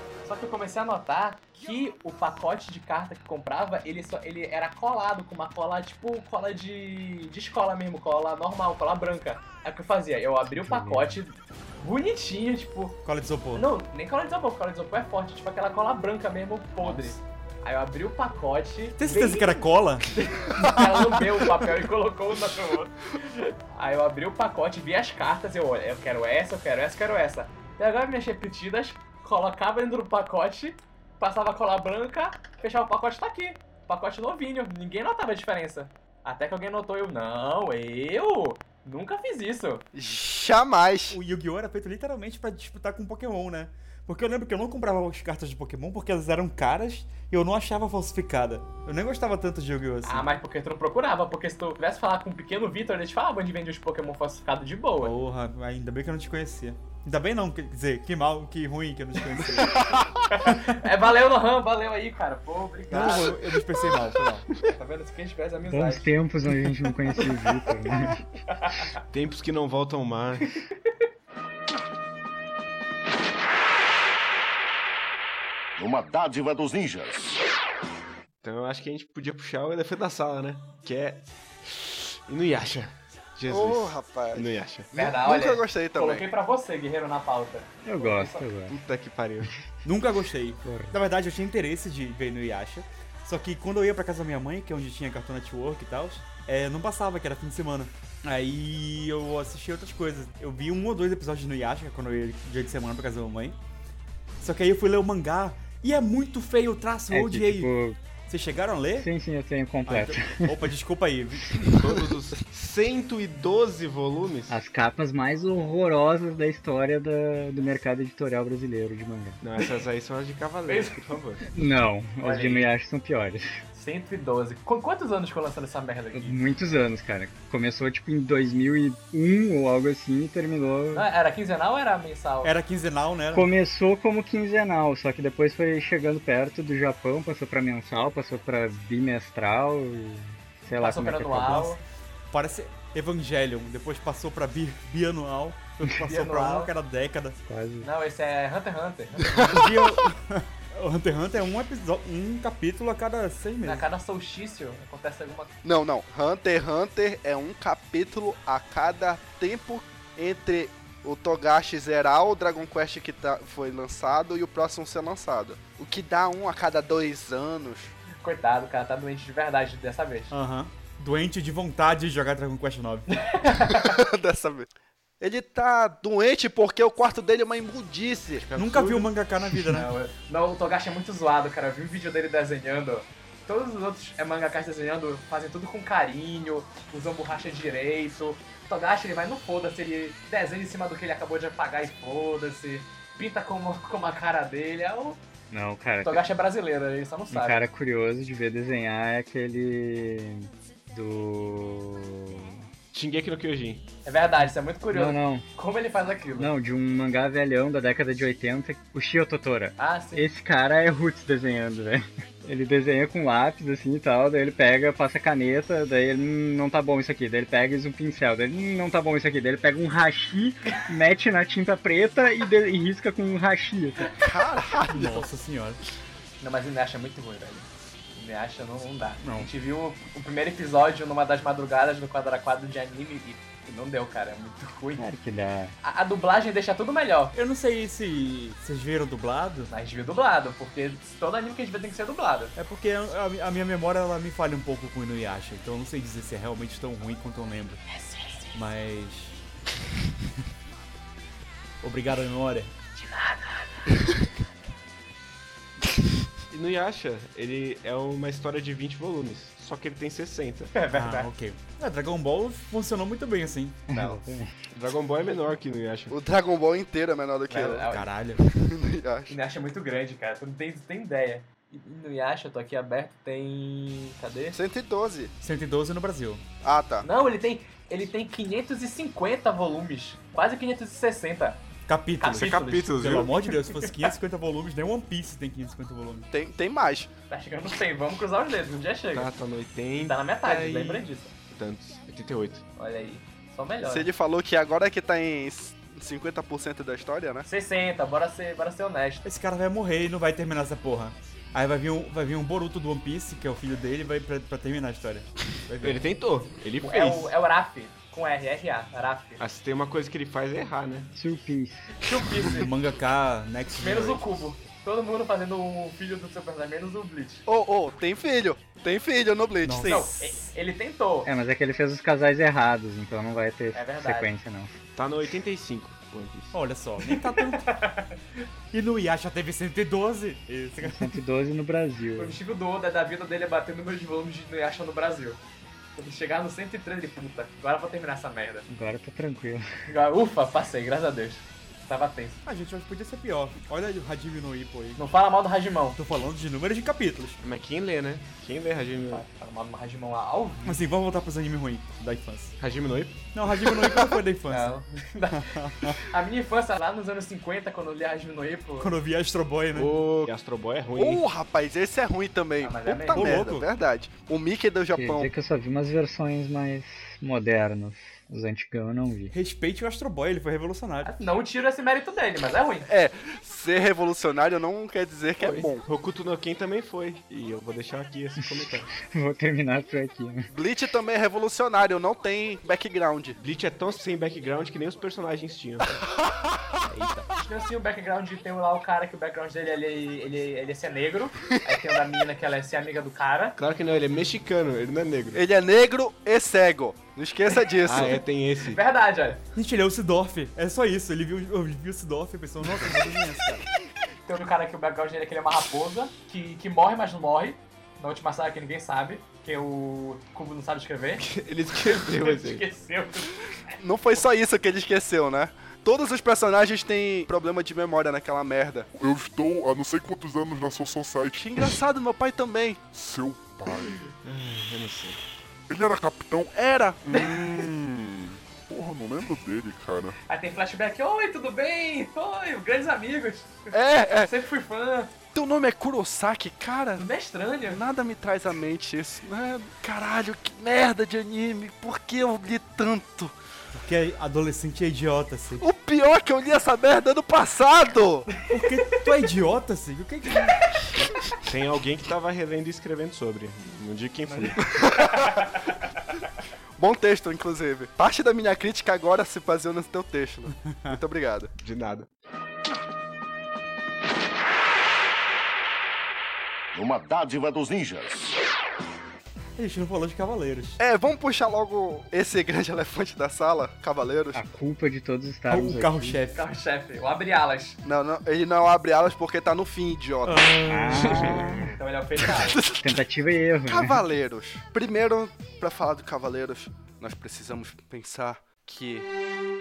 Só que eu comecei a notar que o pacote de carta que comprava, ele só ele era colado com uma cola, tipo cola de, de escola mesmo, cola normal, cola branca. Aí o que eu fazia? Eu abri o pacote bonitinho, tipo, Cola de isopor. não, nem cola de isopor, cola de isopor é forte, tipo aquela cola branca mesmo, podre. Aí eu abri o pacote, Tem certeza bem- que era cola? ela lambeu o papel e colocou um na outra Aí eu abri o pacote, vi as cartas, eu olha, eu quero essa, eu quero essa, eu quero essa. Pegava minhas repetidas, colocava dentro do pacote, passava a cola branca, fechava o pacote, tá aqui. Pacote novinho, ninguém notava a diferença. Até que alguém notou eu, não, eu nunca fiz isso. Jamais. O Yu-Gi-Oh! era feito literalmente pra disputar com Pokémon, né? Porque eu lembro que eu não comprava as cartas de Pokémon porque elas eram caras e eu não achava falsificada. Eu nem gostava tanto de Yu-Gi-Oh! assim. Ah, mas porque tu não procurava, porque se tu tivesse falar com o pequeno Vitor, ele te falava onde vende os Pokémon falsificados de boa. Porra, ainda bem que eu não te conhecia. Ainda bem não, quer dizer, que mal, que ruim que eu não te conhecia. É, valeu, Lohan, valeu aí, cara. Pô, obrigado. não, eu, eu dispensei mal, foi mal. Tá vendo? Isso que a gente faz Bons amizade. tempos onde a gente não conhecia o Vitor, né? Tempos que não voltam mais. Uma dádiva dos ninjas. Então eu acho que a gente podia puxar o elefante da sala, né? Que é. Inuyasha. Jesus. Ô, rapaz. Não ia achar. Verdade, Nunca olha. gostei também. Coloquei pra você, guerreiro, na pauta. Eu gosto, eu gosto. Puta que pariu. Nunca gostei. Bora. Na verdade, eu tinha interesse de ver no Yasha. Só que quando eu ia pra casa da minha mãe, que é onde tinha Cartoon Network e tal, é, não passava, que era fim de semana. Aí eu assisti outras coisas. Eu vi um ou dois episódios no Yasha, quando eu ia dia de semana pra casa da mamãe. Só que aí eu fui ler o mangá e é muito feio o traço, eu É que, odiei. tipo, Vocês chegaram a ler? sim, sim, eu tenho Ah, completo. então- Opa, desculpa aí. Todos os 112 volumes? As capas mais horrorosas da história da- do mercado editorial brasileiro de mangá. Não, essas aí são as de cavaleiros, por favor. Não, Olha as de aí. Inuyasha são piores. 112. Qu quantos anos ficou lançando essa merda aqui? Muitos anos, cara. Começou tipo em 2001 ou algo assim e terminou. Não, era quinzenal ou era mensal? Era quinzenal, né? Começou como quinzenal, só que depois foi chegando perto do Japão, passou pra mensal, passou pra bimestral e sei lá Passou como é que pela acabou. anual. Parece Evangelion. Depois passou pra bi bianual. Depois passou pra Bianual. uma a cada década. Quase. Não, esse é Hunter x Hunter. Um dia eu- o Hunter x Hunter é um, episódio, um capítulo a cada seis Na meses. cada solstício acontece alguma coisa. Não, não. Hunter x Hunter é um capítulo a cada tempo entre o Togashi zerar o Dragon Quest que tá- foi lançado e o próximo ser lançado. O que dá um a cada dois anos. Coitado, o cara tá doente de verdade dessa vez. Aham. Doente de vontade de jogar Dragon Quest 9. Dessa vez. Ele tá doente porque o quarto dele é uma imundice. Nunca vi um mangaká na vida, né? Não, eu- não, o Togashi é muito zoado, cara. Eu vi um vídeo dele desenhando. Todos os outros é, mangakas desenhando fazem tudo com carinho, usam borracha direito. O Togashi ele vai no foda-se, ele desenha em cima do que ele acabou de apagar e foda-se. Pinta como, como a cara dele. É o Não, cara. Togashi é brasileiro, ele só não Um sabe. cara curioso de ver desenhar é aquele do Shingeki no Kyojin. É verdade, isso é muito curioso. Não, não. Como ele faz aquilo? Não, de um mangá velhão da década de 80, o Shio Totora. Ah, sim. Esse cara é roots desenhando, velho. Ele desenha com lápis, assim e tal, daí ele pega, passa a caneta, daí ele, hum, não tá bom isso aqui, daí ele pega e usa um pincel, daí ele, hum, não tá bom isso aqui, daí ele pega um rachi, mete na tinta preta e, de- e risca com um rachi. assim. Nossa senhora. Não, mas Inuyasha é muito ruim, velho. Inuyasha não, não dá. Não. A gente viu o, o primeiro episódio numa das madrugadas do quadro a quadro de anime e, e não deu, cara. É muito ruim. Claro que dá. A, a dublagem deixa tudo melhor. Eu não sei se vocês viram dublado. Mas viu dublado, porque todo anime que a gente vê tem que ser dublado. É porque a, a minha memória ela me falha um pouco com o Inuyasha, então eu não sei dizer se é realmente tão ruim quanto eu lembro. Mas. Obrigado, memória. E no Yasha, ele é uma história de 20 volumes, só que ele tem 60. É Ah, ok. É, Dragon Ball funcionou muito bem assim. Não. Dragon Ball é menor que no Yasha. O Dragon Ball inteiro é menor do que ele. Caralho. acho. Inuyasha é muito grande, cara. Tu não tem, tu tem ideia. E- Inuyasha, eu tô aqui aberto, tem... Cadê? 112. 112 no Brasil. Ah, tá. Não, ele tem... Ele tem 550 volumes. Quase 560. Capítulos. Capítulos. Capítulos, Pelo amor de Deus, se fosse 550 volumes, nem One Piece tem 550 volumes. Tem, tem mais. Tá chegando no 100. Vamos cruzar os dedos. Um dia chega. Tá, tá no 80 Tá na metade, e lembra disso. tantos. 88. Olha aí, só melhor. Se ele falou que agora que tá em 50% da história, né? 60, bora ser, bora ser honesto. Esse cara vai morrer e não vai terminar essa porra. Aí vai vir um, vai vir um Boruto do One Piece, que é o filho dele, vai pra, pra terminar a história. Vai ver. Ele tentou, ele fez. É o, é o RAF, com R, R-A, RAF. Ah, se tem uma coisa que ele faz é errar, né? Two Piece. O mangaka Next Menos o Generation. cubo. Todo mundo fazendo o filho do seu personagem, menos o Bleach. Ô, ô, tem filho. Tem filho no Blitz, Não. sim. Não, e- ele tentou. É, mas é que ele fez os casais errados, então não vai ter É verdade. sequência, não. Tá no 85. One Piece. Olha só, nem tá tanto. e no Yasha teve 112. Esse cara- 112 no Brasil. O objetivo do Oda é da vida dele é bater no meus volumes de Inuyasha no Brasil. Quando chegar no 103, ele, puta, agora eu vou terminar essa merda. Agora tá tranquilo. Agora, ufa, passei, graças a Deus. Tava tenso. Ah, gente, hoje podia ser pior. Olha o Hajime no Ippo aí. Não fala mal do Rajimão. Tô falando de números de capítulos. Mas quem lê, né? Quem lê Hajime no Fala mal do Rajimão ao vivo. Mas assim, vamos voltar pros animes ruins da infância. Hajime no Ippo? Não, Hajime no Ippo não foi da infância. Não. a minha infância lá nos anos 50, quando eu li Hajime no Ippo, Quando eu vi Astro Boy, né? O Astro Boy é ruim. hein? Ô, rapaz, esse é ruim também. Ah, mas é Puta mesmo. Ô, merda, louco. verdade. O Mickey do Quer Japão. dizer que eu só vi umas versões mais modernas. Os antigão eu não vi. Respeite o Astro Boy, ele foi revolucionário. Não tiro esse mérito dele, mas é ruim. É, ser revolucionário não quer dizer que é bom. Hokuto no Ken também foi. E eu vou deixar aqui esse comentário. Vou terminar por aqui. né? Bleach também é revolucionário, não tem background. Bleach é tão sem background que nem os personagens tinham. Tem assim o background, tem lá o cara que o background dele ele, ele, ele é ser negro. Aí tem o da mina que ela é ser amiga do cara. Claro que não, ele é mexicano, ele não é negro. Ele é negro e cego. Não esqueça disso. Ah, é, tem esse. Verdade, olha. Gente, ele é o Sidorf. É só isso. Ele viu, eu vi o Sidorf e pensou, nossa, eu vou desenhar esse cara. Tem o cara que o background dele é que ele é uma raposa, que, que morre, mas não morre. Na última saga que ninguém sabe, que o Cubo não sabe escrever. Ele esqueceu Ele esse. esqueceu. Não foi só isso que ele esqueceu, né? Todos os personagens têm problema de memória naquela merda. Eu estou há não sei quantos anos na sua society. Que engraçado, meu pai também. Seu pai. Ele era capitão. Hum. Era. Porra, não lembro dele, cara. Aí tem flashback, oi, tudo bem? Oi, grandes amigos. É, é. Sempre fui fã. Teu nome é Kurosaki, cara. Não é estranho. Nada me traz à mente isso, né? Caralho, que merda de anime. Por que eu li tanto? Porque adolescente é idiota, assim. O pior é que eu li essa merda ano passado. Porque tu é idiota, assim. O que que... Tem alguém que tava relendo e escrevendo sobre. Não digo quem foi. Bom texto, inclusive. Parte da minha crítica agora se baseou no teu texto. Lu. Muito obrigado. De nada. Numa dádiva dos ninjas. A gente não falou de cavaleiros. É, vamos puxar logo esse grande elefante da sala, Cavaleiros. A culpa de todos os estados. O carro-chefe. Carro-chefe, o abre alas. Não, não, ele não abre alas porque tá no fim, idiota. Então ele é o fechado. Tentativa e erro. né? Cavaleiros. Primeiro, pra falar do Cavaleiros, nós precisamos pensar que